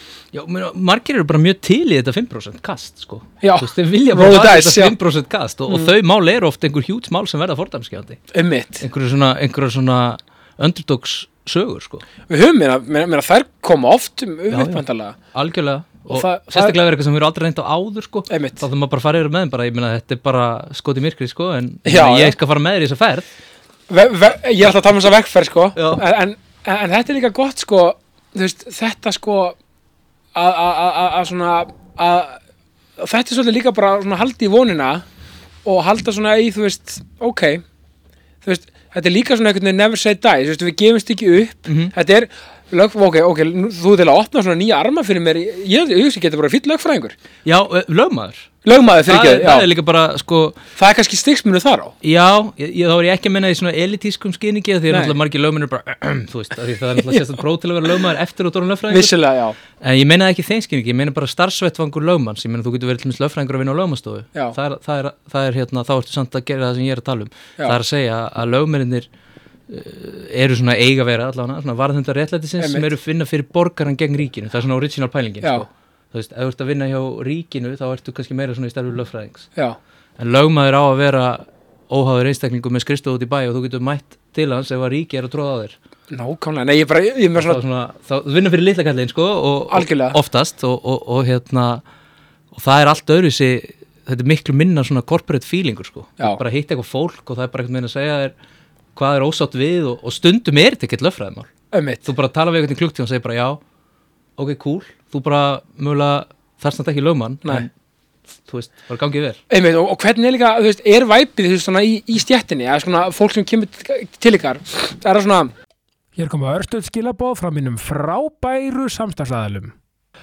já meina, margir eru bara mjög til í þetta 5% kast sko. Já. Þú veist, þeir vilja Roll bara the hafa dice, já. Mm. þetta 5% kast og, og þau mál eru oft einhver hjúts mál sem verða fordæmskjandi ummitt, einhverju svona, einhverju svona underdogs sögur sko. við höfum meina, meina, meina þær koma oft um Já, já. ummitt vandalega algjörlega og, Og það- sérstaklega verður eitthvað sem við erum aldrei reynd á áður sko. þá Einmitt. þurfum maður bara að fara yfir með þeim bara, ég meina þetta er bara skoti myrkri sko, en ég Já, meina, já. ég skal fara með þér í þess að ferð ve, ve, ég er alltaf að tala um þess að vegferð sko Já. en, en, en þetta er líka gott sko þú veist, þetta sko að- að að- að- að svona að þetta er svolítið líka bara svona haldi í vonina og halda svona í þú veist, ok þú veist, þetta er líka svona einhvern veginn never say die, þú veist, við gefumst ekki upp Mhm. þetta er, lög, ok, ok nú- þú til að opna svona nýja arma fyrir mér ég, ég, ég, ég geti bara fýtt lögfræðingur já, eh, lögmaður lögmaður fyrir það, er- ekki, það er já, líka bara sko, það er kannski stigsmunu þar á Já, ég, ég, þá er ég ekki að menna í svona elitískum skýningi af því að Nei. náttúrulega margir lögmennir bara þú veist, af því það er náttúrulega sérstætt próf til að vera lögmaður eftir og dórun lögfræðingur vissilega, já, en ég meina það ekki í þeim skýningi, ég meina bara starfsvettvangur lögmanns, ég meina þú getur verið til minnst lögfræðingur að vinna á lögmannstofu Já. það er, það, er, það er hérna, þá ertu samt að gera það sem ég er að tala um Já. það er að segja að lögmennir eru svona eiga vera allavega svona varðhundar réttlætisins sem Einmitt. eru að finna fyrir borgaran gegn ríkinu, það er svona original pælingin Já. sko. þú veist, ef þú ert að vinna hjá ríkinu þá ertu kannski meira svona í starfi lögfræðings já, En lögmaður á að vera óháður einstaklingu með skrifstof út í bæ og þú getur mætt til hans ef að ríki er að tróða á þér. nákvæmlega nei, ég bara, ég, ég er með Þá, svona svona, þá þú vinnur fyrir litla kallin sko og Algjörlega. og oftast og, og, og hérna og það er allt öðru þetta er miklu minna svona corporate feelingur sko. Já. Þú Bara hitt eitthvað fólk og það er bara eitthvað meina að segja þér hvað er ósátt við og, og stundum er þetta ekkert löffræðumál. ömmit Þú bara tala við eitthvað klukkt og segir bara já, ok cool, þú bara mögulega þarst þetta ekki lögmann Nei. en þú veist, bara gangið vel. Einmitt, og, og hvernig er líka, þú veist, er væpið þú veist, svona, í, í stjættinni, að svona fólk sem kemur til- til ykkar, það er það svona Hér koma örstuð skilabóð frá mínum frábæru samstagsæðalum